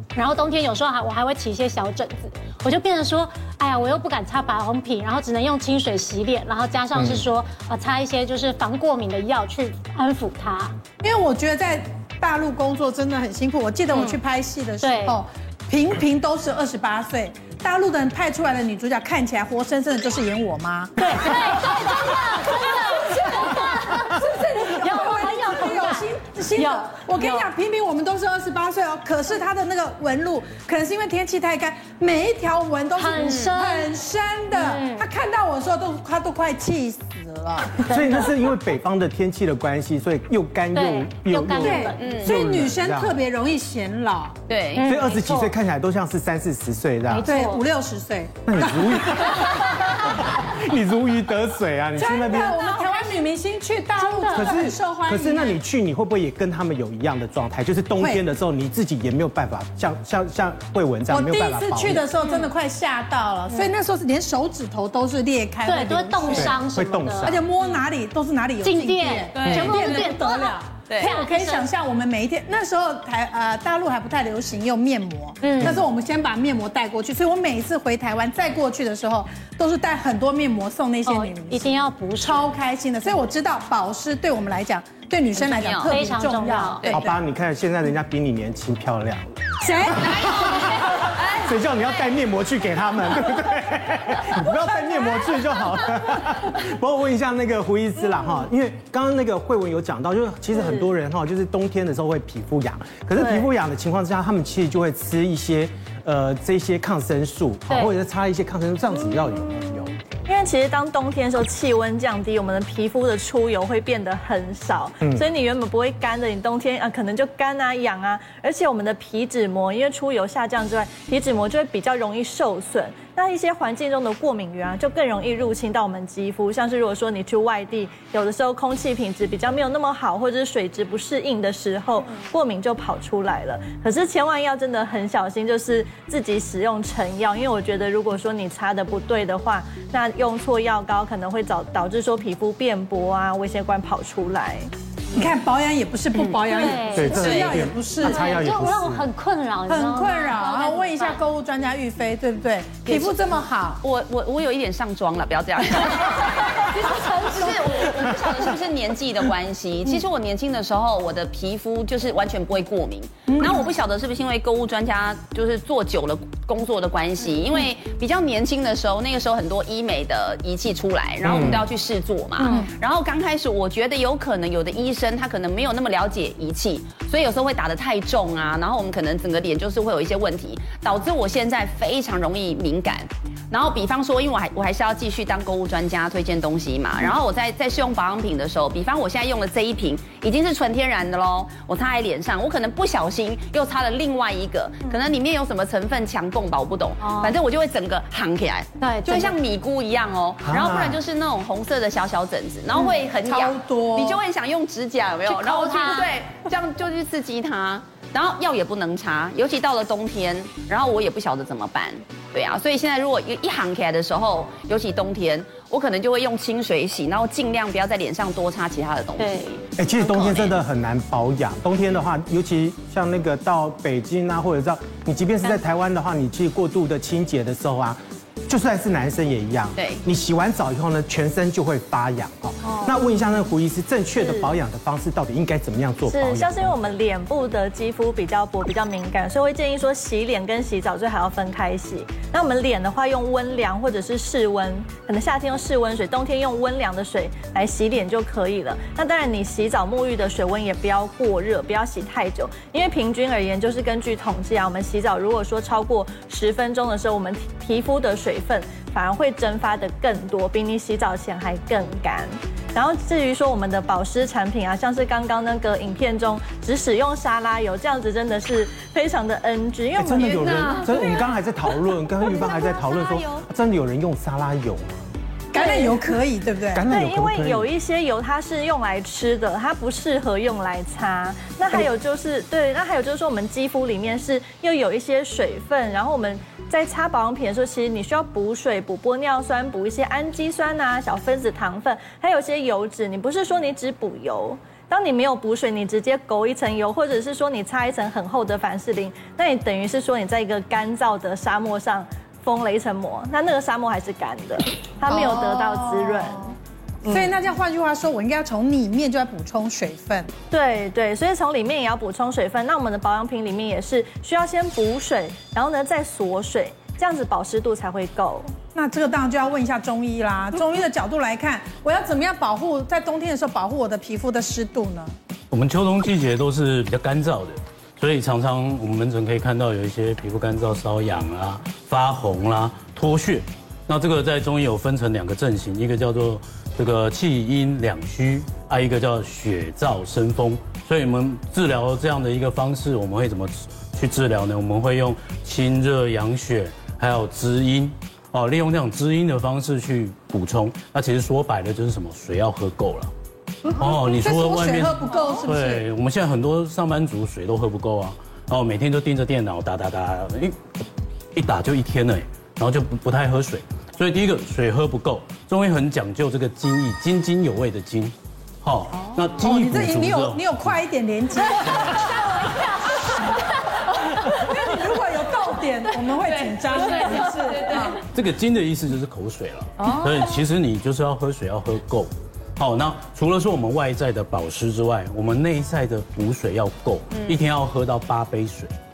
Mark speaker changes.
Speaker 1: 然后冬天有时候还我还会起一些小疹子，我就变成说，哎呀，我又不敢擦保养品，然后只能用清水洗脸，然后加上
Speaker 2: 嗯
Speaker 1: 是说，呃，擦一些就是防过敏的药去安抚它。
Speaker 3: 因为我觉得在大陆工作真的很辛苦。我记得我去拍戏的时候，频频都是二十八岁，大陆的人派出来的女主角看起来活生生的就是演我妈。
Speaker 1: 对对对，真的真的。
Speaker 3: 有有有有心新
Speaker 1: 有
Speaker 3: 的，我跟你讲，平平我们都是二十八岁哦，可是它的那个纹路，可能是因为天气太干，每一条纹都是
Speaker 1: 很深
Speaker 3: 很深的。
Speaker 1: 嗯
Speaker 3: 他看到我的时候都他都快气死了。
Speaker 2: 所以那是因为北方的天气的关系，所以又干又
Speaker 1: 对又干又
Speaker 3: 对
Speaker 1: 冷，
Speaker 2: 又
Speaker 3: 所以
Speaker 2: 冷
Speaker 3: 女生
Speaker 2: 这样
Speaker 3: 特别容易显老，
Speaker 4: 对，
Speaker 2: 所以二
Speaker 1: 嗯没
Speaker 2: 十几
Speaker 1: 错
Speaker 2: 岁看起来都像是三四十岁这样
Speaker 1: 没。
Speaker 3: 对，
Speaker 1: 错
Speaker 3: 五六十岁。
Speaker 2: 那你如 鱼，你如鱼得水啊！你去
Speaker 3: 真
Speaker 2: 那
Speaker 3: 的，
Speaker 2: 边，
Speaker 3: 我们台湾女明星去大陆真
Speaker 2: 可
Speaker 3: 的很
Speaker 2: 是
Speaker 3: 受欢迎。欸
Speaker 2: 可是那你去，你会不会也跟他们有一样的状态？就是冬天的时候，你自己也没有办法像像像慧文这
Speaker 3: 我
Speaker 2: 样，没
Speaker 3: 第
Speaker 2: 有办
Speaker 3: 一
Speaker 2: 法
Speaker 3: 次
Speaker 2: 保
Speaker 3: 去
Speaker 2: 养
Speaker 3: 的时候真的快吓到了，所以那时候是连手指头都是裂开，
Speaker 1: 对，都会
Speaker 3: 流血
Speaker 1: 冻伤什
Speaker 2: 对会
Speaker 1: 么
Speaker 2: 冻
Speaker 1: 的
Speaker 2: 伤。
Speaker 3: 而且摸哪里都是哪里有
Speaker 1: 静
Speaker 3: 静
Speaker 1: 电
Speaker 3: 电，，
Speaker 4: 对
Speaker 1: 全部都是
Speaker 3: 电
Speaker 1: 电
Speaker 3: 的不得了。
Speaker 4: 对
Speaker 3: 所以我可以想象，我们每一天那时候台呃大陆还不太流行用面膜，
Speaker 1: 嗯
Speaker 3: 嗯，那时候我们先把面膜带过去，所以我每一次回台湾再过去的时候，都是带很多面膜送那些
Speaker 1: 哦
Speaker 3: 女明，
Speaker 1: 一
Speaker 3: 星，
Speaker 1: 定要补充。
Speaker 3: 超开心的。所以我知道保湿对我们来讲，对女生来讲特别
Speaker 1: 非常
Speaker 3: 重
Speaker 1: 重要
Speaker 3: 要。对
Speaker 2: 好吧，你看现在人家比你年轻漂亮，
Speaker 3: 谁？
Speaker 2: 谁叫你要带面膜去给他 们，对不对？你不要带面膜去就好了。 不过我问一下那个胡医师啦哈，
Speaker 3: 嗯
Speaker 2: 因为刚刚那个慧文有讲到，就是其实很多人哈，就是冬天的时候会皮肤痒，啊可是皮肤痒的情况之下，他们其实就会吃一些呃这些抗生素，好
Speaker 1: 对
Speaker 2: 或者是擦一些抗生素，这样子要有没有用？
Speaker 5: 因为其实当冬天的时候，气温降低，我们的皮肤的出油会变得很少，所以你原本不会干的，你冬天啊可能就干啊痒啊，而且我们的皮脂膜因为出油下降之外，皮脂膜就会比较容易受损。那一些环境中的过敏源啊，就更容易入侵到我们肌肤。像是如果说你去外地，有的时候空气品质比较没有那么好，或者是水质不适应的时候，过敏就跑出来了。可是千万要真的很小心，就是自己使用成药，因为我觉得如果说你擦的不对的话，那用错药膏可能会导导致说皮肤变薄啊，微血管跑出来。
Speaker 3: 你看保养也不是，不保养也不
Speaker 1: 对
Speaker 3: 是，
Speaker 2: 这
Speaker 3: 哎吃
Speaker 2: 有
Speaker 3: 药也
Speaker 2: 点
Speaker 3: 不是哎
Speaker 2: 那。擦药也
Speaker 1: 就
Speaker 2: 不是
Speaker 1: 让我很困扰，你知道吗
Speaker 3: 很困扰，
Speaker 1: 嗯
Speaker 3: 然后问一下
Speaker 1: 工。
Speaker 3: 购物专家玉飞，对不对？皮肤这么好，
Speaker 4: 我我我有一点上妆了，不要这样。其实我我不晓得是不是年纪的关系。其实我年轻的时候，我的皮肤就是完全不会过敏。然后我不晓得是不是因为购物专家就是做久了工作的关系，因为比较年轻的时候，那个时候很多医美的仪器出来，然后我们都要去试做嘛。然后刚开始我觉得有可能有的医生他可能没有那么了解仪器，所以有时候会打得太重啊，然后我们可能整个脸就是会有一些问题，导致我现在非常容易敏感。然后比方说，因为我还我还是要继续当购物专家推荐东西
Speaker 1: 嗯
Speaker 4: 嘛，然后我在在试用保养品的时候，比方我现在用的这一瓶已经是纯天然的喽，我擦在脸上，我可能不小心又擦了另外一个，可能里面有什么成分强共吧，我不懂
Speaker 1: 嗯哦，
Speaker 4: 反正我就会整个夯起来，
Speaker 1: 对
Speaker 4: 就会像米菇一样哦，
Speaker 2: 啊
Speaker 4: 然后不然就是那种红色的小小疹子，然后会很痒
Speaker 3: 超，多
Speaker 4: 你就会想用指甲有没有？
Speaker 1: 去
Speaker 4: 然后
Speaker 1: 抠
Speaker 4: 我就
Speaker 1: 它
Speaker 4: 对，这样就去刺激它。然后药也不能擦，尤其到了冬天，然后我也不晓得怎么办。对啊，所以现在如果一一行起来的时候，尤其冬天，我可能就会用清水洗，然后尽量不要在脸上多擦其他的东
Speaker 1: 对
Speaker 4: 西。
Speaker 2: 哎，其实冬天真的很难保养。冬天的话，尤其像那个到北京啊，或者到你，即便是在台湾的话，你去过度的清洁的时候啊，就算是男生也一样。
Speaker 4: 对
Speaker 2: 你洗完澡以后呢，全身就会发痒哦。那问一下那个胡医师，正确的保养的方式到底应该怎么样做保
Speaker 5: 是，像
Speaker 2: 养
Speaker 5: 是？因为我们脸部的肌肤比较薄、比较敏感，所以会建议说洗脸跟洗澡最好要分开洗。那我们脸的话，用温凉或者是室温，可能夏天用室温水，冬天用温凉的水来洗脸就可以了。那当然，你洗澡沐浴的水温也不要过热，不要洗太久，因为平均而言，就是根据统计啊，我们洗澡如果说超过十分钟的时候，我们皮肤的水分反而会蒸发的更多，比你洗澡前还更干。然后至于说我们的保湿产品啊，像是刚刚那个影片中只使用沙拉油，这样子真的是非常的 NG，因为
Speaker 2: 哎
Speaker 5: 我
Speaker 2: 真
Speaker 5: 们
Speaker 2: 的有人，
Speaker 5: 啊
Speaker 2: 真的，我们刚刚还在讨 论，刚刚玉芳还在讨论说，啊真的有人用沙拉油啊吗？
Speaker 3: 橄榄油可以，对不对？
Speaker 2: 橄榄
Speaker 5: 对，
Speaker 2: 油可
Speaker 5: 因
Speaker 2: 不
Speaker 5: 为
Speaker 2: 可以？
Speaker 5: 有一些油它是用来吃的，它不适合用来擦。那
Speaker 2: 哦
Speaker 5: 还有就是，对，那还有就是说，我们肌肤里面是又有一些水分，然后我们在擦保养品的时候，其实你需要补水、补玻尿酸、补一些氨基酸啊、小分子糖分，还有一些油脂。你不是说你只补油。当你没有补水，你直接勾一层油，或者是说你擦一层很厚的凡士林，那你等于是说你在一个干燥的沙漠上封了一层膜，那那个沙漠还是干的，它没有得到滋润。
Speaker 3: 所以那这样换句话说，我应该要从里面就要补充水分。
Speaker 5: 对对，所以从里面也要补充水分。那我们的保养品里面也是需要先补水，然后呢再锁水，这样子保湿度才会够。
Speaker 3: 那这个当然就要问一下中医 啦。中医的角度来看，我要怎么样保护在冬天的时候保护我的皮肤的湿度呢？
Speaker 2: 我
Speaker 6: 我们秋冬季节都是比较干燥的，所以常常我们门诊可以看到有一些皮肤干燥、瘙痒啊、发红啦、脱屑。那这个在中医有分成两个阵型，一个叫做这个气阴两虚，啊，一个叫血燥生风。所以我们治疗这样的一个方式，我们会怎么去治疗呢？我们会用清热养血，还有滋阴。哦，利用这种滋阴的方式去补充，那其实说白了就是什么，水要喝够了。哦，你
Speaker 3: 但是
Speaker 6: 除了
Speaker 3: 我
Speaker 6: 外
Speaker 3: 水
Speaker 6: 面
Speaker 3: 喝不够，是不是？
Speaker 6: 对，我们现在很多上班族水都喝不够啊，然后每天都盯着电脑打打打，一一打就一天了耶，然后就不不太喝水。所以第一个水喝不够，中医很讲究这个津液，津津有味的津。好、那津液
Speaker 3: 哦你
Speaker 6: 补
Speaker 3: 这
Speaker 6: 足
Speaker 3: 你
Speaker 6: 之后
Speaker 3: 有你，有快一点连接，吓我一跳，因为你如果有逗点，我们会紧张，是不是？
Speaker 6: 这个津的意思就是口水
Speaker 3: 哦
Speaker 6: 了。所以其实你就是要喝水要喝够。好，那除了说我们外在的保湿之外，我们内在的补水要够，
Speaker 3: 嗯
Speaker 6: 一天要喝到八杯水。